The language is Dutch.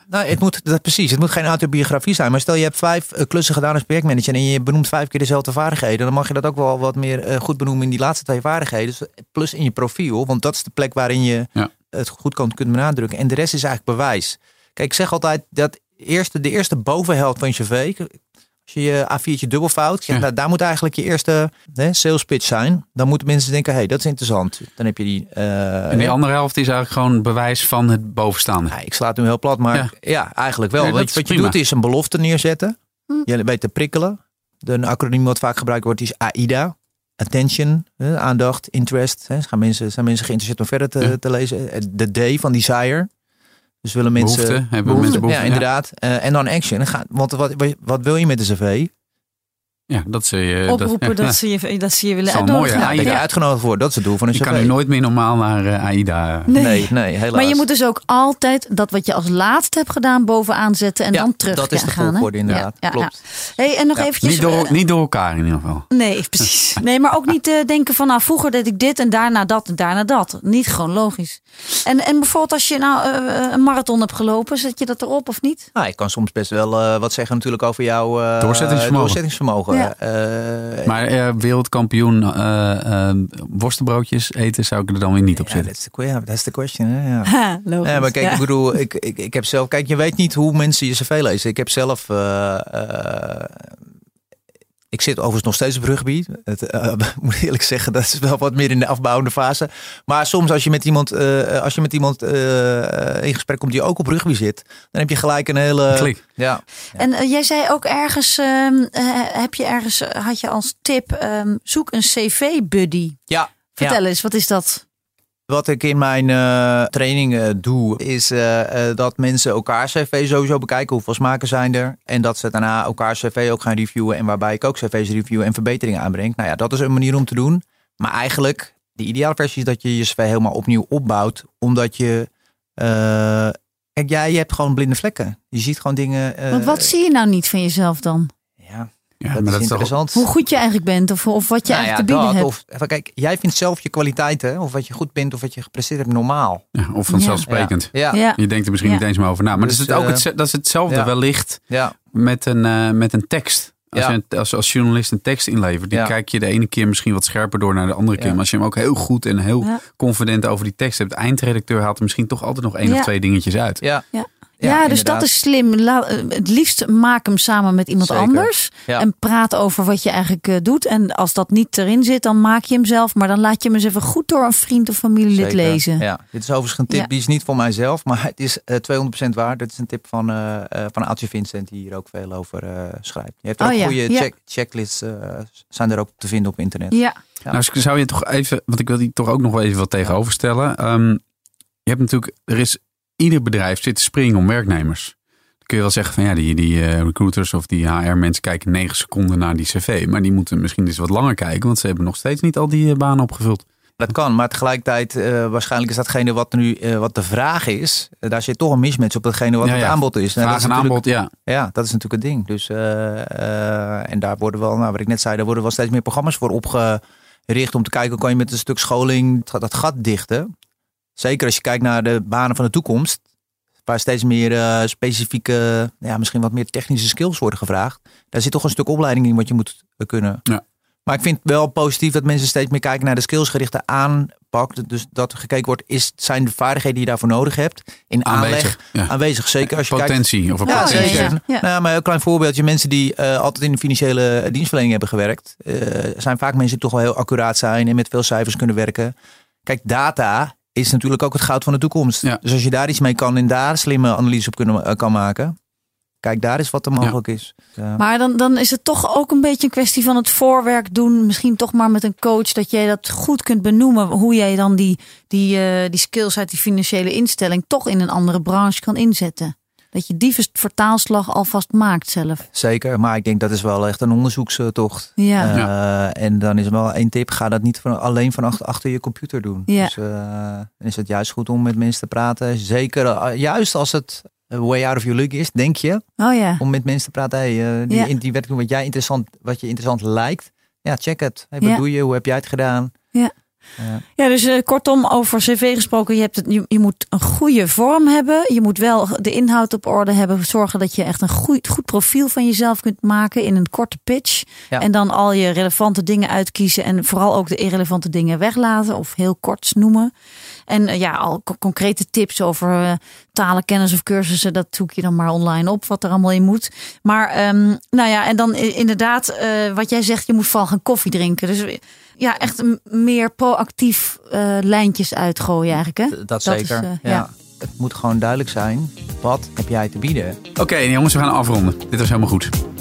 Nou, het moet, dat, precies, het moet geen autobiografie zijn. Maar stel je hebt vijf klussen gedaan als projectmanager en je benoemt vijf keer dezelfde vaardigheden. Dan mag je dat ook wel wat meer goed benoemen in die laatste twee vaardigheden. Dus plus in je profiel, want dat is de plek waarin je het goed kan, kunt benadrukken. En de rest is eigenlijk bewijs. Kijk, ik zeg altijd dat eerste, de eerste bovenhelft van je cv, als je je A4'tje dubbelfout, ja. nou, daar moet eigenlijk je eerste hè, sales pitch zijn. Dan moeten mensen denken, hé, hey, dat is interessant. Dan heb je die... Uh, en die andere helft is eigenlijk gewoon bewijs van het bovenstaande. Ja, ik sla het nu heel plat, maar ja, eigenlijk wel. wat, wat je doet is een belofte neerzetten. Hm. Je weet te prikkelen. De acroniem wat vaak gebruikt wordt is AIDA attention, aandacht, interest. Hè. Gaan mensen, zijn mensen geïnteresseerd om verder te, te lezen? Eh, de D van desire. Dus willen mensen. Behoefte, hebben mensen behoefte. Ja, inderdaad. Uh, en dan action. Ga, want wat, wat wil je met de cv? Ja, dat ze je oproepen dat, ze je, dat ze je willen uitnodigen. Mooi, je uitgenodigd wordt, dat is het doel van een Je kan nu nooit meer normaal naar uh, AIDA. Nee. nee, nee, helaas. Maar je moet dus ook altijd dat wat je als laatste hebt gedaan bovenaan zetten en dan terug dat is de volgorde inderdaad. Ja, Klopt. Hey, en nog eventjes... Niet door, niet door elkaar in ieder geval. Nee, precies. Nee, maar ook niet uh, denken van nou vroeger deed ik dit en daarna dat en daarna dat. Niet gewoon logisch. En, en bijvoorbeeld als je nou uh, een marathon hebt gelopen, zet je dat erop of niet? Nou, ik kan soms best wel wat zeggen natuurlijk over jouw doorzettingsvermogen. doorzettingsvermogen. Eh, maar uh, wereldkampioen uh, worstenbroodjes eten zou ik er dan weer niet op zetten. Ja, dat is de question. Hè? Ja. Ha, ja, maar kijk, ik bedoel, ik, ik, ik heb zelf, kijk, je weet niet hoe mensen je cv lezen. Ik heb zelf ik zit overigens nog steeds op rugby. Het, uh, moet eerlijk zeggen, dat is wel wat meer in de afbouwende fase. Maar soms als je met iemand, uh, als je met iemand uh, in gesprek komt die ook op rugby zit, dan heb je gelijk een hele klik. Ja. En jij zei ook ergens, ehm, heb je ergens, had je als tip, um, zoek een CV-buddy. Ja. Vertel eens, wat is dat? Wat ik in mijn uh, trainingen doe, is uh, dat mensen elkaar cv sowieso bekijken. Hoeveel smaken zijn er? En dat ze daarna elkaar cv ook gaan reviewen. En waarbij ik ook cv's review en verbeteringen aanbreng. Nou ja, dat is een manier om te doen. Maar eigenlijk, de ideale versie is dat je je cv helemaal opnieuw opbouwt. Omdat je... kijk, jij je hebt gewoon blinde vlekken. Je ziet gewoon dingen... Want wat zie je nou niet van jezelf dan? Ja, ja, dat maar is interessant. Hoe goed je eigenlijk bent of, of wat je nou eigenlijk te bieden hebt. Of, even, kijk, jij vindt zelf je kwaliteiten of wat je goed bent of wat je gepresteerd hebt normaal. Ja, of vanzelfsprekend. Ja. ja. Je denkt er misschien niet eens meer over na. Maar dus, dat, is het ook uh, het, dat is hetzelfde wellicht met, een, uh, met een tekst. Als je als, als journalist een tekst inlevert, die kijk je de ene keer misschien wat scherper door naar de andere keer. Maar als je hem ook heel goed en heel confident over die tekst hebt, de eindredacteur haalt er misschien toch altijd nog één of twee dingetjes uit. Ja. Ja, dus dat is slim. Eh, het liefst maak hem samen met iemand anders. En praat over wat je eigenlijk eh, doet. En als dat niet erin zit, dan maak je hem zelf. Maar dan laat je hem eens even goed door een vriend of familielid lezen. Ja, dit is overigens een tip. Die is niet voor mijzelf, maar het is uh, eh, 200% waar. Dit is een tip van, uh, van Aaltje Vincent, die hier ook veel over schrijft. Je hebt ook oh, goede check, checklists, zijn er ook te vinden op internet. Ja. Nou, zou je toch even, want ik wil die toch ook nog wel even wat tegenover stellen. Um, je hebt natuurlijk, er is ieder bedrijf zit te springen om werknemers. Dan kun je wel zeggen van ja, die, die uh, recruiters of die HR-mensen kijken negen seconden naar die cv. Maar die moeten misschien eens wat langer kijken, want ze hebben nog steeds niet al die uh, banen opgevuld. Dat kan, maar tegelijkertijd, uh, waarschijnlijk is datgene wat nu wat de vraag is. daar zit toch een mismatch op datgene wat het aanbod is. Vraag en aanbod, ja. Ja, dat is natuurlijk het ding. Dus, en daar worden wel, nou, wat ik net zei, daar worden wel steeds meer programma's voor opgericht. Om te kijken, kan je met een stuk scholing dat gat dichten. Zeker als je kijkt naar de banen van de toekomst. Waar steeds meer uh, specifieke, ja, misschien wat meer technische skills worden gevraagd. Daar zit toch een stuk opleiding in wat je moet kunnen. Ja. Maar ik vind wel positief dat mensen steeds meer kijken naar de skillsgerichte aanpak. Dus dat er gekeken wordt, is, zijn de vaardigheden die je daarvoor nodig hebt in aanleg aanwezig. Zeker als je potentie kijkt. of een potentie. Ja, ja, Nou, maar een klein voorbeeldje. Mensen die uh, altijd in de financiële dienstverlening hebben gewerkt. Uh, zijn vaak mensen die toch wel heel accuraat zijn en met veel cijfers kunnen werken. Kijk, data is natuurlijk ook het goud van de toekomst. Dus als je daar iets mee kan en daar slimme analyse op kunnen, eh, kan maken. Kijk, daar is wat er mogelijk is. Maar dan, dan is het toch ook een beetje een kwestie van het voorwerk doen. Misschien toch maar met een coach. Dat jij dat goed kunt benoemen. Hoe jij dan die, die, uh, die skills uit die financiële instelling toch in een andere branche kan inzetten. Dat je die vertaalslag alvast maakt zelf. Zeker, maar ik denk dat is wel echt een onderzoekstocht. Ja. Uh, en dan is er wel één tip: ga dat niet van, alleen van achter, achter je computer doen. Ja. Dus uh, dan is het juist goed om met mensen te praten. Zeker, uh, juist als het way out of your league is, denk je. Oh ja. Om met mensen te praten. Hey, die, ja. die werking wat jij interessant, wat je interessant lijkt. Ja, check het. Hey, wat doe je? Hoe heb jij het gedaan? Ja. Ja, ja dus uh, kortom, over cv gesproken, je, hebt het, je, je, moet een goede vorm hebben. Je moet wel de inhoud op orde hebben. Zorgen dat je echt een goed, goed profiel van jezelf kunt maken in een korte pitch. Ja. En dan al je relevante dingen uitkiezen en vooral ook de irrelevante dingen weglaten of heel kort noemen. En uh, ja, al concrete tips over uh, talenkennis of cursussen, dat zoek je dan maar online op, wat er allemaal in moet. Maar um, nou ja, en dan inderdaad, wat jij zegt, je moet vooral gaan koffie drinken. Dus ja, echt meer proactief uh, lijntjes uitgooien eigenlijk. Hè? Dat, zeker. Is, uh, ja. ja. Het moet gewoon duidelijk zijn, wat heb jij te bieden? Oké, okay, jongens, we gaan afronden. Dit was helemaal goed.